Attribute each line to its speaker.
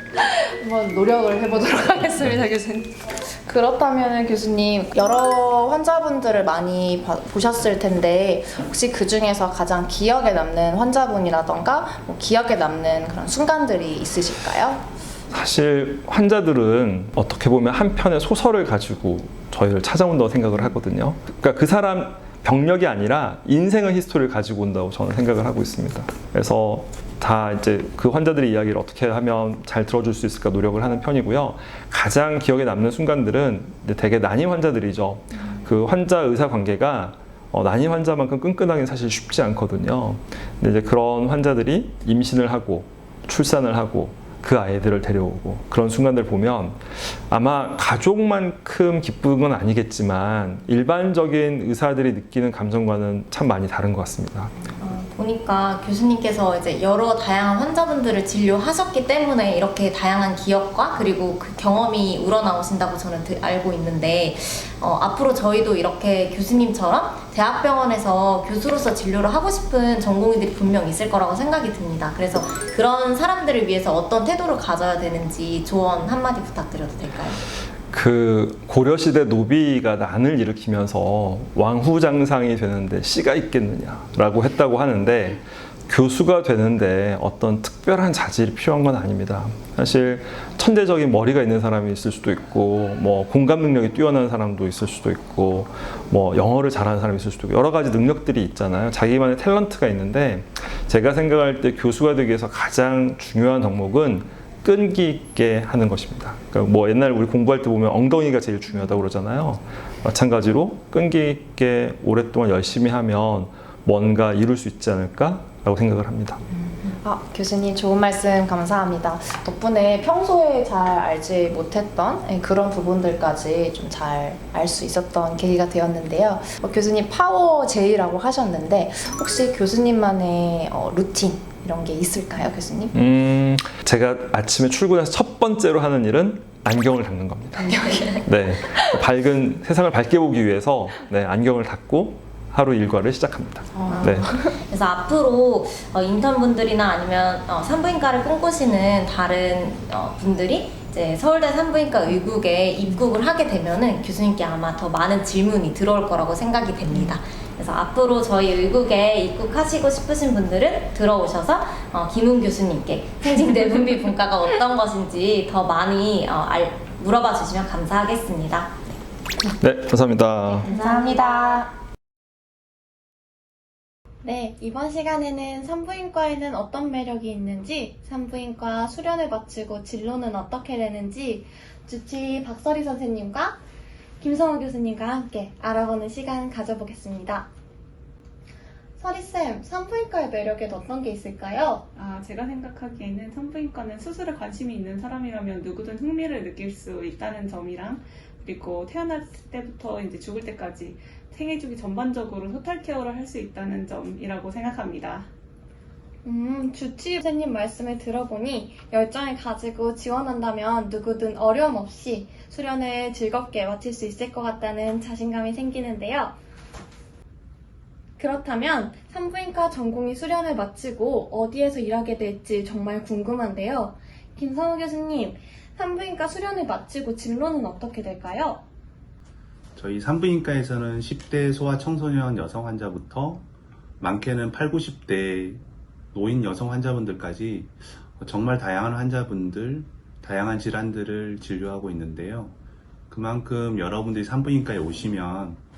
Speaker 1: 한번 노력을 해보도록 하겠습니다, 교수님. 그렇다면 교수님 여러 환자분들을 많이 봐- 보셨을 텐데 혹시 그 중에서 가장 기억에 남는 환자분이라던가 뭐 기억에 남는 그런 순간들이 있으실까요?
Speaker 2: 사실 환자들은 어떻게 보면 한 편의 소설을 가지고 저희를 찾아온다고 생각을 하거든요. 그러니까 그 사람 병력이 아니라 인생의 히스토리를 가지고 온다고 저는 생각을 하고 있습니다. 그래서 다 이제 그 환자들의 이야기를 어떻게 하면 잘 들어줄 수 있을까 노력을 하는 편이고요. 가장 기억에 남는 순간들은 되게 난임 환자들이죠. 그 환자 의사 관계가 어, 난임 환자만큼 끈끈하기는 사실 쉽지 않거든요. 근데 이제 그런 환자들이 임신을 하고 출산을 하고 그 아이들을 데려오고 그런 순간들 보면 아마 가족만큼 기쁜 건 아니겠지만 일반적인 의사들이 느끼는 감정과는 참 많이 다른 것 같습니다.
Speaker 3: 어, 보니까 교수님께서 이제 여러 다양한 환자분들을 진료하셨기 때문에 이렇게 다양한 기억과 그리고 그 경험이 우러나오신다고 저는 드- 알고 있는데 어, 앞으로 저희도 이렇게 교수님처럼 대학병원에서 교수로서 진료를 하고 싶은 전공의들이 분명 있을 거라고 생각이 듭니다. 그래서 그런 사람들을 위해서 어떤 태도를 가져야 되는지 조언 한마디 부탁드려도 될까요?
Speaker 2: 그 고려시대 노비가 난을 일으키면서 왕후장상이 되는데 씨가 있겠느냐라고 했다고 하는데 교수가 되는데 어떤 특별한 자질이 필요한 건 아닙니다. 사실 천재적인 머리가 있는 사람이 있을 수도 있고 뭐 공감 능력이 뛰어난 사람도 있을 수도 있고 뭐 영어를 잘하는 사람이 있을 수도 있고 여러 가지 능력들이 있잖아요. 자기만의 탤런트가 있는데 제가 생각할 때 교수가 되기 위해서 가장 중요한 덕목은 끈기 있게 하는 것입니다. 그러니까 뭐 옛날 우리 공부할 때 보면 엉덩이가 제일 중요하다고 그러잖아요. 마찬가지로 끈기 있게 오랫동안 열심히 하면 뭔가 이룰 수 있지 않을까라고 생각을 합니다.
Speaker 1: 아, 교수님 좋은 말씀 감사합니다. 덕분에 평소에 잘 알지 못했던 예, 그런 부분들까지 좀 잘 알 수 있었던 계기가 되었는데요. 어, 교수님 파워 제이라고 하셨는데 혹시 교수님만의 어, 루틴
Speaker 4: 이런 게 있을까요, 교수님?
Speaker 2: 음, 제가 아침에 출근해서 첫 번째로 하는 일은 안경을 닦는 겁니다. 네, 밝은 세상을 밝게 보기 위해서 네, 안경을 닦고 하루 일과를 시작합니다. 네.
Speaker 3: 그래서 앞으로 어, 인턴분들이나 아니면 어, 산부인과를 꿈꾸시는 다른 어, 분들이 이제 서울대 산부인과 의국에 입국을 하게 되면은 교수님께 아마 더 많은 질문이 들어올 거라고 생각이 됩니다. 그래서 앞으로 저희 의국에 입국하시고 싶으신 분들은 들어오셔서 어, 김훈 교수님께 생식 내분비 분과가 어떤 것인지 더 많이 어, 알, 물어봐 주시면 감사하겠습니다.
Speaker 2: 네, 감사합니다.
Speaker 4: 감사합니다. 네, 이번 시간에는 산부인과에는 어떤 매력이 있는지, 산부인과 수련을 마치고 진로는 어떻게 되는지, 주치 박설희 선생님과 김성호 교수님과 함께 알아보는 시간 가져보겠습니다. 설희쌤, 산부인과의 매력엔 어떤 게 있을까요?
Speaker 5: 아, 제가 생각하기에는 산부인과는 수술에 관심이 있는 사람이라면 누구든 흥미를 느낄 수 있다는 점이랑 그리고 태어났을 때부터 이제 죽을 때까지 생애 주기 전반적으로 토탈 케어를 할 수 있다는 점이라고 생각합니다.
Speaker 4: 음, 주치 선생님 말씀을 들어보니 열정을 가지고 지원한다면 누구든 어려움 없이 수련을 즐겁게 마칠 수 있을 것 같다는 자신감이 생기는데요. 그렇다면 산부인과 전공의 수련을 마치고 어디에서 일하게 될지 정말 궁금한데요. 김성우 교수님, 산부인과 수련을 마치고 진로는 어떻게 될까요?
Speaker 6: 저희 산부인과에서는 10대 소아 청소년 여성 환자부터 많게는 8, 90대 노인 여성 환자분들까지 정말 다양한 환자분들, 다양한 질환들을 진료하고 있는데요. 그만큼 여러분들이 산부인과에 오시면